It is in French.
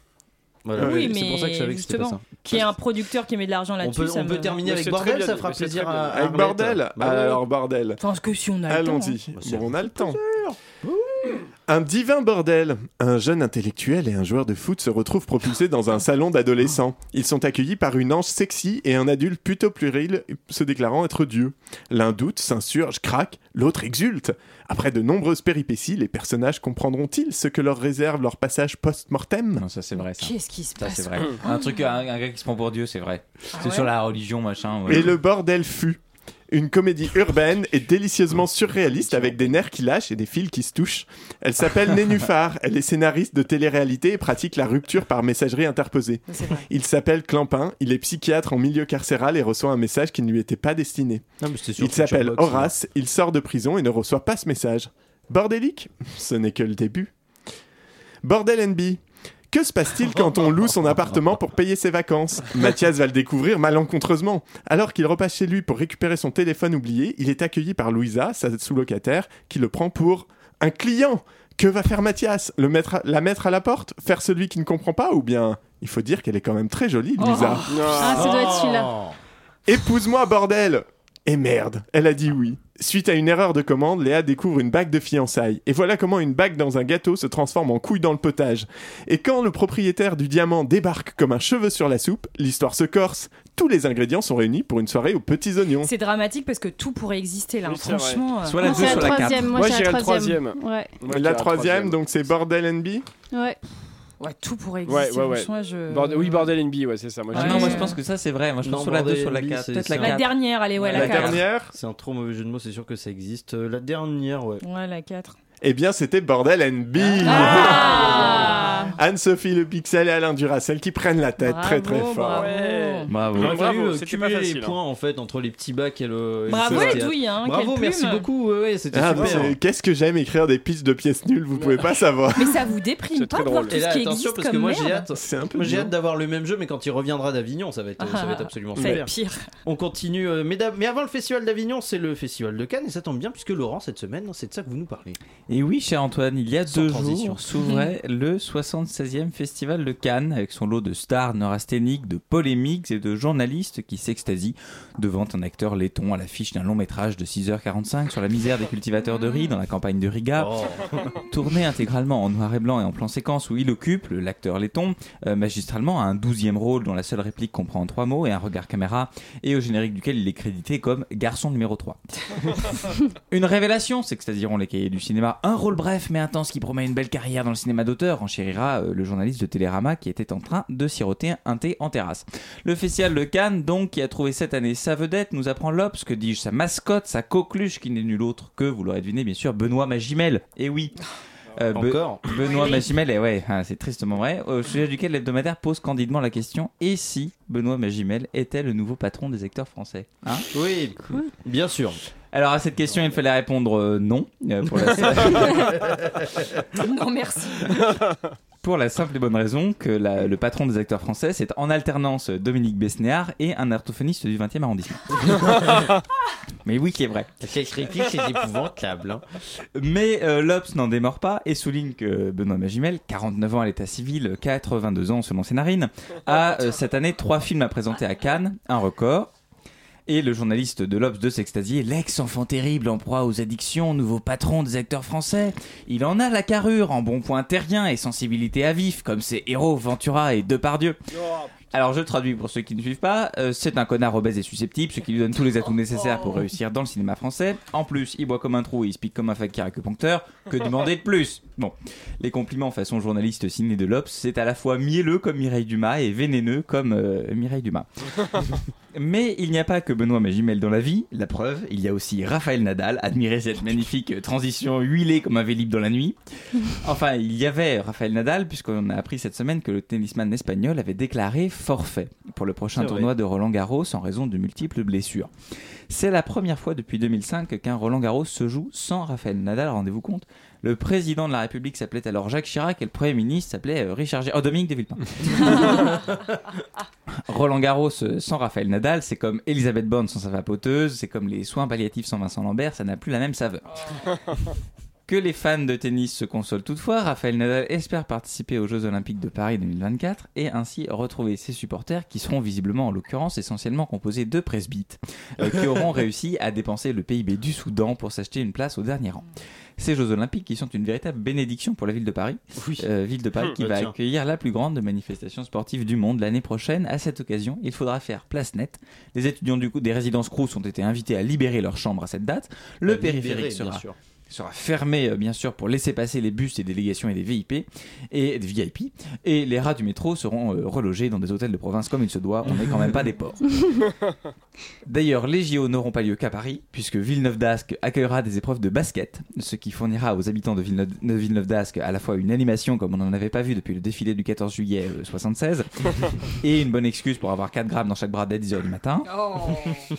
Voilà, oui, c'est mais pour ça que je savais que c'était pas justement, ça. qui est un producteur qui met de l'argent On là-dessus. peut, ça on me- peut terminer Mais avec c'est très bordel, bien, ça mais fera c'est plaisir très à. bien. à Avec Arlette. bordel. Ah Bah oui. Alors bordel. Parce que si on a le temps. Allons-y. Bon, on a le temps. Un divin bordel. Un jeune intellectuel et un joueur de foot se retrouvent propulsés dans un salon d'adolescents. Ils sont accueillis par une ange sexy et un adulte plutôt puéril se déclarant être Dieu. L'un doute, s'insurge, craque, l'autre exulte. Après de nombreuses péripéties, les personnages comprendront-ils ce que leur réserve leur passage post-mortem Ça c'est vrai. Ça. Qu'est-ce qui se Ça, passe Ah c'est vrai. Un truc, un, un gars qui se prend pour Dieu, c'est vrai. C'est sur la religion, machin. ouais. Et le bordel fut. Une comédie urbaine et délicieusement surréaliste avec des nerfs qui lâchent et des fils qui se touchent. Elle s'appelle Nénuphar. Elle est scénariste de télé-réalité et pratique la rupture par messagerie interposée. Il s'appelle Clampin. Il est psychiatre en milieu carcéral et reçoit un message qui ne lui était pas destiné. Non, mais c'était sur Il s'appelle Futurebox, Horace. Il sort de prison et ne reçoit pas ce message. Bordélique Ce n'est que le début. Bordel NB. Que se passe-t-il quand on loue son appartement pour payer ses vacances Mathias va le découvrir malencontreusement. Alors qu'il repasse chez lui pour récupérer son téléphone oublié, il est accueilli par Louisa, sa sous-locataire, qui le prend pour un client. Que va faire Mathias le mettre à- La mettre à la porte Faire celui qui ne comprend pas Ou bien, il faut dire qu'elle est quand même très jolie, Louisa. Ah, ça doit être celui-là. Épouse-moi, bordel Et merde, elle a dit oui. Suite à une erreur de commande, Léa découvre une bague de fiançailles. Et voilà comment une bague dans un gâteau se transforme en couille dans le potage. Et quand le propriétaire du diamant débarque comme un cheveu sur la soupe, l'histoire se corse. Tous les ingrédients sont réunis pour une soirée aux petits oignons. C'est dramatique parce que tout pourrait exister là, c'est vrai. franchement. euh. Soit la Moi, deux, c'est la soit la troisième, quatre. moi, Moi, c'est la j'irais troisième. Ouais. Moi, la la troisième, troisième. donc c'est Bordel NB Ouais. Ouais, tout pourrait Ouais, exister. ouais, ouais. franchement, je- Bordel- oui, Bordel NB, ouais, c'est ça. Moi, Ah non, moi je pense que ça c'est vrai. Moi je Non, pense sur la 2, bordel, sur la oui, 4. c'est- Peut-être c'est la un- 4. dernière, allez, ouais, la, La quatre. dernière C'est un trop mauvais jeu de mots, c'est sûr que ça existe. Euh, La dernière, ouais. Ouais, la 4. Eh bien, c'était Bordel NB Ah. Ah Anne-Sophie Le Pixel et Alain Duracel qui prennent la tête très très Bravo, fort. Bravo. Ouais, On bravo, bravo, c'était cumuler pas euh, les facile, hein. points en fait entre les petits bacs et le. et Bravo, le les théâtre. douilles, hein, Bravo, quelle merci plume. beaucoup. Ouais, ouais, c'était Ah, super. Bah. c'est- Qu'est-ce que j'aime écrire des pistes de pièces nulles, vous pouvez pas savoir. Mais ça vous déprime pas de voir tout Et là, ce qui attention, existe parce que comme moi merde j'ai hâte, moi, j'ai hâte d'avoir le même jeu, mais quand il reviendra d'Avignon, ça va être, ça va être Ah, absolument ça va super. être pire. On continue, euh, mesdames. Mais avant le festival d'Avignon, c'est le festival de Cannes, et ça tombe bien puisque Laurent, cette semaine, c'est de ça que vous nous parlez. Et oui, cher Antoine, il y a deux transition. jours s'ouvrait le 76e Festival de Cannes avec son lot de stars neurasthéniques, de polémiques et de journalistes qui s'extasient devant un acteur laiton à l'affiche d'un long métrage de 6h45 sur la misère des cultivateurs de riz dans la campagne de Riga. Oh. Tourné intégralement en noir et blanc et en plan séquence où il occupe, le- l'acteur laiton, euh, magistralement un douzième rôle dont la seule réplique comprend en trois mots et un regard caméra et au générique duquel il est crédité comme garçon numéro 3. Une révélation, s'extasieront les cahiers du cinéma. Un rôle bref mais intense qui promet une belle carrière dans le cinéma d'auteur, enchérira euh, le journaliste de Télérama qui était en train de siroter un thé en terrasse. Le festival de Cannes, donc, qui a trouvé cette année sa vedette, nous apprend l'Obs, que dis-je, sa mascotte, sa coqueluche, qui n'est nul autre que, vous l'aurez deviné, bien sûr, Benoît Magimel. Et oui. Euh, Be- Encore Benoît Oui. Magimel, et ouais, hein, c'est tristement vrai, au sujet duquel l'hebdomadaire pose candidement la question et si Benoît Magimel était le nouveau patron des acteurs français hein Oui, bien sûr. alors à cette question, il fallait répondre euh, non euh, pour la Non, merci. Pour la simple et bonne raison que la- le patron des acteurs français, c'est en alternance Dominique Besnéard et un orthophoniste du 20e arrondissement. Mais oui, qui est vrai. Cette critique, c'est épouvantable. hein. Mais euh, Lops n'en démord pas et souligne que Benoît Magimel, 49 ans à l'état civil, 82 ans selon ses narines, a euh, cette année trois films à présenter à Cannes, un record. Et le journaliste de l'Obs de s'extasier, l'ex-enfant terrible en proie aux addictions, nouveau patron des acteurs français. Il en a la carrure, en bon point terrien et sensibilité à vif, comme ses héros Ventura et Depardieu. Alors je traduis pour ceux qui ne suivent pas, euh, c'est un connard obèse et susceptible, ce qui lui donne tous les atouts nécessaires pour réussir dans le cinéma français. En plus, il boit comme un trou et il se pique comme un fakir acupuncteur. Que demander de plus Bon, les compliments façon journaliste ciné de l'Obs, c'est à la fois mielleux comme Mireille Dumas et vénéneux comme euh, Mireille Dumas. Mais il n'y a pas que Benoît Magimel dans la vie, la preuve, il y a aussi Raphaël Nadal, admirez cette magnifique transition huilée comme un vélib dans la nuit. Enfin, il y avait Raphaël Nadal, puisqu'on a appris cette semaine que le tennisman espagnol avait déclaré forfait pour le prochain C'est vrai. tournoi de Roland Garros en raison de multiples blessures. C'est la première fois depuis 2005 qu'un Roland Garros se joue sans Raphaël Nadal, rendez-vous compte. Le président de la République s'appelait alors Jacques Chirac et le Premier ministre s'appelait euh, Richard Gé- Oh, Dominique de Villepin. Roland Garros euh, sans Raphaël Nadal, c'est comme Elisabeth Borne sans sa vapoteuse, c'est comme les soins palliatifs sans Vincent Lambert, ça n'a plus la même saveur. Que les fans de tennis se consolent toutefois, Raphaël Nadal espère participer aux Jeux Olympiques de Paris 2024 et ainsi retrouver ses supporters qui seront visiblement en l'occurrence essentiellement composés de presbytes euh, qui auront réussi à dépenser le PIB du Soudan pour s'acheter une place au dernier rang. Ces Jeux Olympiques qui sont une véritable bénédiction pour la ville de Paris, Euh, ville de Paris Hum, qui bah va tiens. accueillir la plus grande manifestation sportive du monde l'année prochaine. À cette occasion, il faudra faire place nette. Les étudiants du coup des résidences Crous ont été invités à libérer leurs chambres à cette date. Le Bah, À libérer, bien périphérique sera sûr. sera fermé euh, bien sûr pour laisser passer les bus des délégations et des VIP et des VIP et les rats du métro seront euh, relogés dans des hôtels de province comme il se doit on n'est quand même pas des porcs D'ailleurs, les JO n'auront pas lieu qu'à Paris, puisque Villeneuve d'Ascq accueillera des épreuves de basket, ce qui fournira aux habitants de Villeneuve de Villeneuve d'Ascq à la fois une animation comme on n'en avait pas vu depuis le défilé du 14 juillet euh, 76, Oh. et une bonne excuse pour avoir 4 grammes dans chaque bras dès 10h du matin.